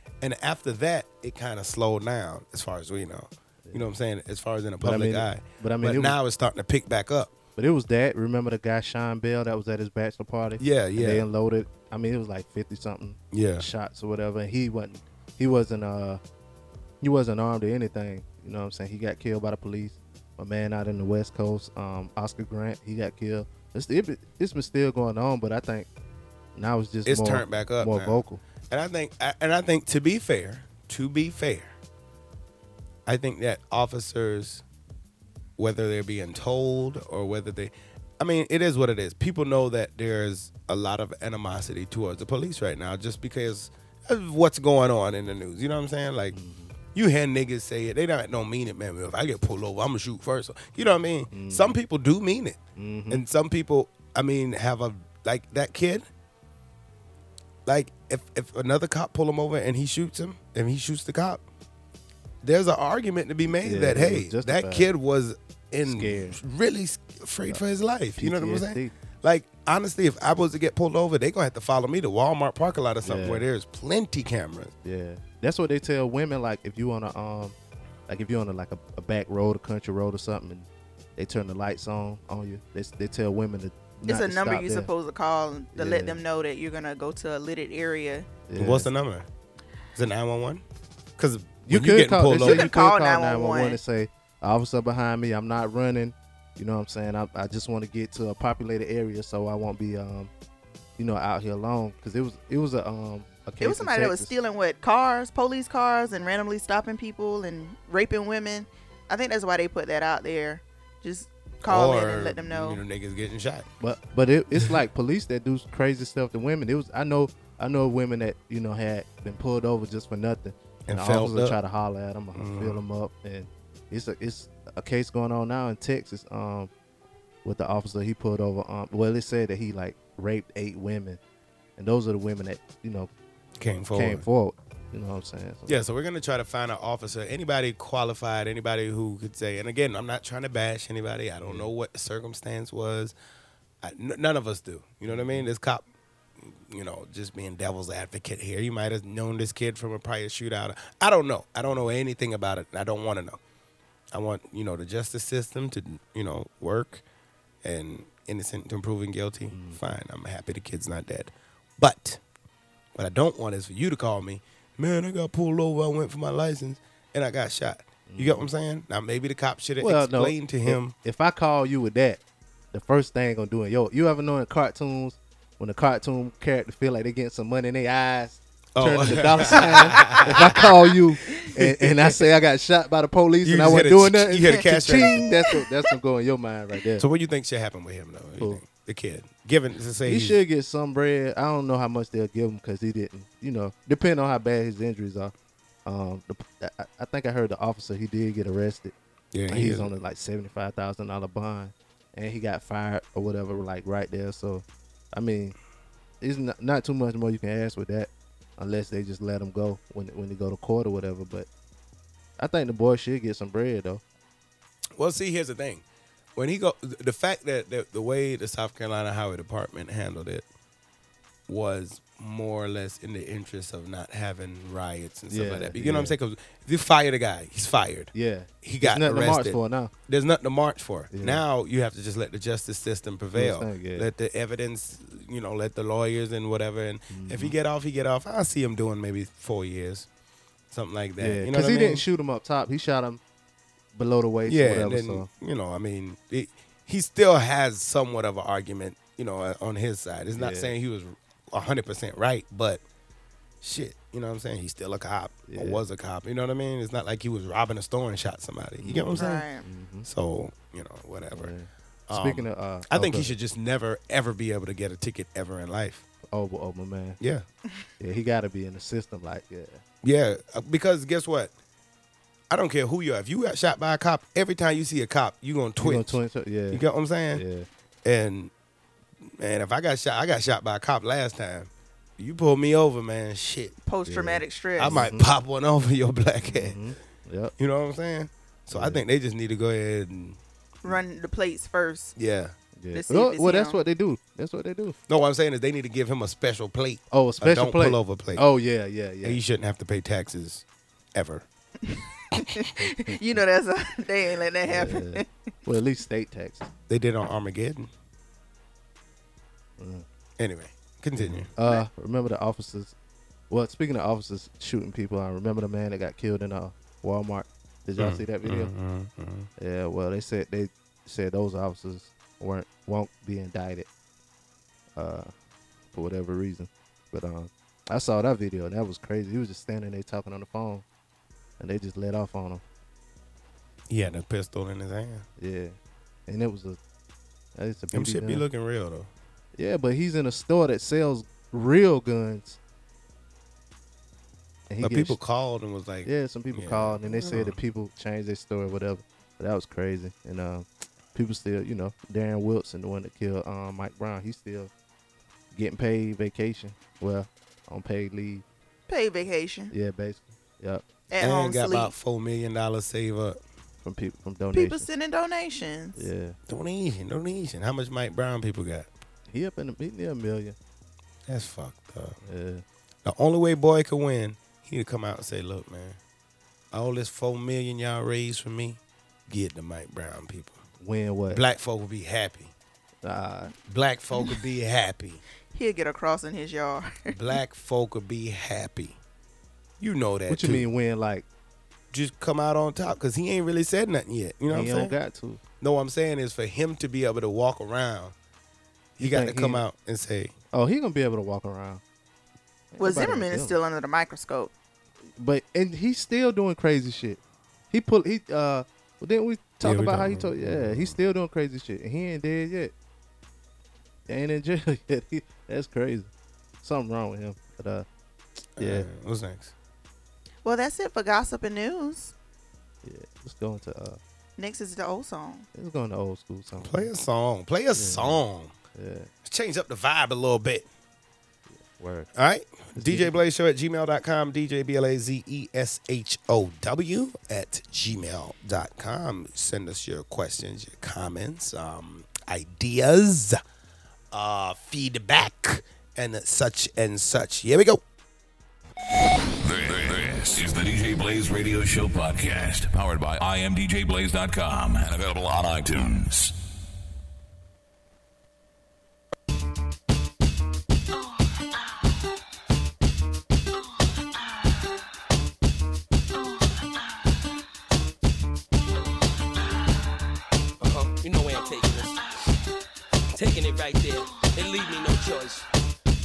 And after that, it kind of slowed down, as far as we know. You know what I'm saying? As far as in the But I public mean- eye. but I mean, but it now was- it's starting to pick back up. But it was that. Remember the guy Sean Bell that was at his bachelor party? Yeah, And yeah. they unloaded. I mean, it was like fifty something. Yeah. Shots or whatever. And he wasn't. He wasn't. Uh, he wasn't armed or anything. You know what I'm saying? He got killed by the police. My man out in the West Coast, um, Oscar Grant, he got killed. It's it, it's been still going on, but I think now it's just it's more, turned back up. more now. vocal. And I think, I- and I think to be fair, to be fair, I think that officers, whether they're being told or whether they, I mean, it is what it is. People know that there's a lot of animosity towards the police right now, just because of what's going on in the news. You know what I'm saying? Like, Mm-hmm. you hear niggas say it, they don't don't mean it, man. If I get pulled over, I'm gonna shoot first. You know what I mean? Mm-hmm. Some people do mean it, and some people, I mean, have a like that kid like if if another cop pull him over and he shoots him and he shoots the cop there's an argument to be made Yeah, that it was hey that justified. kid was in Scared. really s- afraid for his life you know what i'm PTSD. saying like honestly if i was to get pulled over they gonna have to follow me to walmart parking lot or something Yeah. where there's plenty cameras Yeah, that's what they tell women. Like if you on a um, like if you on a like a, a back road, a country road or something, and they turn the lights on on you. They s- they tell women to. It's not a to number stop you're there. supposed to call to Yeah. let them know that you're gonna go to a littered area. Yeah. what's the number is it 911 because You you could getting call. pulled over they say You you could call could call 911. 911 and say, "Officer behind me, I'm not running. You know what I'm saying? I, I just want to get to a populated area so I won't be um, you know, out here alone because it was it was a um a case It was in somebody that was Texas. stealing what cars, police cars, and randomly stopping people and raping women. I think that's why they put that out there. Just call in Or, and let them know. you know niggas getting shot But but it, it's like police that do crazy stuff to women. It was I know I know women that you know had been pulled over just for nothing, And and, the felt officer up. Mm-hmm. try to holler at them, or fill them up, and it's a it's a case going on now in Texas. Um, with the officer he pulled over. Um, well, it said that he like raped eight women, and those are the women that you know came forward came forward. You know what I'm saying? So, Yeah, so we're gonna try to find an officer, anybody qualified, anybody who could say. And again, I'm not trying to bash anybody. I don't know what the circumstance was. I n none of us do. You know what I mean? This cop, you know, just being devil's advocate here. You might have known this kid from a prior shootout. I don't know. I don't know anything about it. and I don't want to know. I want you know the justice system to you know work, and innocent to proven guilty. Mm. Fine, I'm happy the kid's not dead, but. What I don't want is for you to call me, man, I got pulled over. I went for my license and I got shot. You get what I'm saying? Now, maybe the cop should have Well, no, explained to if- him. If, I call you with that, the first thing gonna do it. Yo, you ever know in cartoons when the cartoon character feel like they getting some money in their eyes, Oh. turning the dollar sign. if I call you and, and I say I got shot by the police You and I just wasn't hit a doing ch- nothing, you hit a cash ching, register. that's what, that's what going in your mind right there. So, what do you think should happen with him, though? What do you Who? think? The kid. Given to say he he's- should get some bread. I don't know how much they'll give him because he didn't. You know, depending on how bad his injuries are. Um, the, I, I think I heard the officer he did get arrested. Yeah, And he he's is. on a like seventy five thousand dollar bond, and he got fired or whatever, like right there. So, I mean, it's not, not too much more you can ask with that, unless they just let him go when when they go to court or whatever. But I think the boy should get some bread though. Well, see, here's the thing. When he go, the fact that the, the way the South Carolina Highway Department handled it was more or less in the interest of not having riots and stuff Yeah, like that. But you know what I'm yeah. saying? 'Cause if you fire the guy, he's fired. Yeah, He got There's nothing to march arrested. for now. There's nothing to march for. Yeah. Now you have to just let the justice system prevail. Yes, I get it. Let the evidence, you know, let the lawyers and whatever. And Mm-hmm. if he get off, he get off. I see him doing maybe four years, something like that. Yeah, you because know what I he mean? didn't shoot him up top. He shot him below the waist. Yeah, or whatever. and then so you know, I mean, it, he still has somewhat of an argument, you know, uh, on his side. It's not Yeah. saying he was hundred percent right, but shit, you know what I'm saying? He's still a cop Yeah. or was a cop. You know what I mean? It's not like he was robbing a store and shot somebody. You get what I'm saying? Right. Mm-hmm. So you know, whatever. Um, speaking of, uh, I think he okay. should just never ever be able to get a ticket ever in life. Oh, well, oh my man. Yeah, Yeah, he got to be in the system. Like, yeah, yeah, uh, because guess what? I don't care who you are. If you got shot by a cop, every time you see a cop, you gonna twitch. gonna twitch, yeah. You get what I'm saying? Yeah. And man, if I got shot, I got shot by a cop last time. You pull me over, man. Shit. Post traumatic stress. I might pop one over your black head. Yep. You know what I'm saying? So I think they just need to go ahead and Run the plates first. yeah. Let's see Oh, Well, if it's well, that's him. what they do. That's what they do. No, what I'm saying is they need to give him a special plate. Oh, a special don't plate. pull over plate. Oh, yeah, yeah, yeah. And you shouldn't have to pay taxes ever. you know that's a, they ain't letting that happen. Well, at least state taxes. They did on Armageddon. Mm. Anyway, continue. Uh, remember the officers? Well, speaking of officers shooting people, I remember the man that got killed in a Walmart. Did y'all Mm, see that video? mm, mm, mm. Yeah. Well, they said they said those officers weren't won't be indicted, uh, for whatever reason. But um, I saw that video and that was crazy. He was just standing there talking on the phone, and they just let off on him. He had a pistol in his hand. Yeah, and it was a. It's a Them BB shit be gun. looking real though. Yeah, but he's in a store that sells real guns. And But gets- people called and was like, yeah, some people yeah. called and they Yeah. said that people changed their story, whatever. But that was crazy. And uh, people still, you know, Darren Wilson, the one that killed um, Mike Brown, he's still getting paid vacation. Well, on paid leave. Paid vacation. Yeah, basically. Yep. At and home got sleep. about four million dollars save up. From people from donations. People sending donations. yeah. Donation, donation. How much Mike Brown people got? He up in the he near a million. That's fucked up. Yeah. The only way boy could win, he to come out and say, "Look, man, all this four million y'all raised for me, get the Mike Brown people. Win what? Black folk will be happy. Uh, Black folk will be happy. He'll get across in his yard. Black folk will be happy. You know that. what you too. mean win like Just come out on top because he ain't really said nothing yet. You know what he I'm saying? don't got to. no, what I'm saying is for him to be able to walk around, he You got to think come he- out and say, Oh, he gonna be able to walk around. Ain't well, nobody gonna Zimmerman is kill him. still under the microscope. but and he's still doing crazy shit. He pull he uh well, didn't we Yeah, talk we about how he talked told about- yeah, he's still doing crazy shit. And he ain't dead yet. Ain't in jail yet. He- That's crazy. Something wrong with him. But uh yeah, Uh, what's next? Well, that's it for gossip and news. yeah. Let's go into uh Next is the old song. let's go into old school something. Play a song. Play a song. Yeah. Change up the vibe a little bit. Word. All right. DJ Blaze Show at gmail.com. DJ B L A Z E S H O W at gmail.com. Send us your questions, your comments, um, ideas, uh, feedback, and such and such. Here we go. This is the DJ Blaze Radio Show podcast, powered by imdjblaze.com and available on iTunes. Uh-huh. You know where I'm taking this. Taking it right there. It leave me no choice.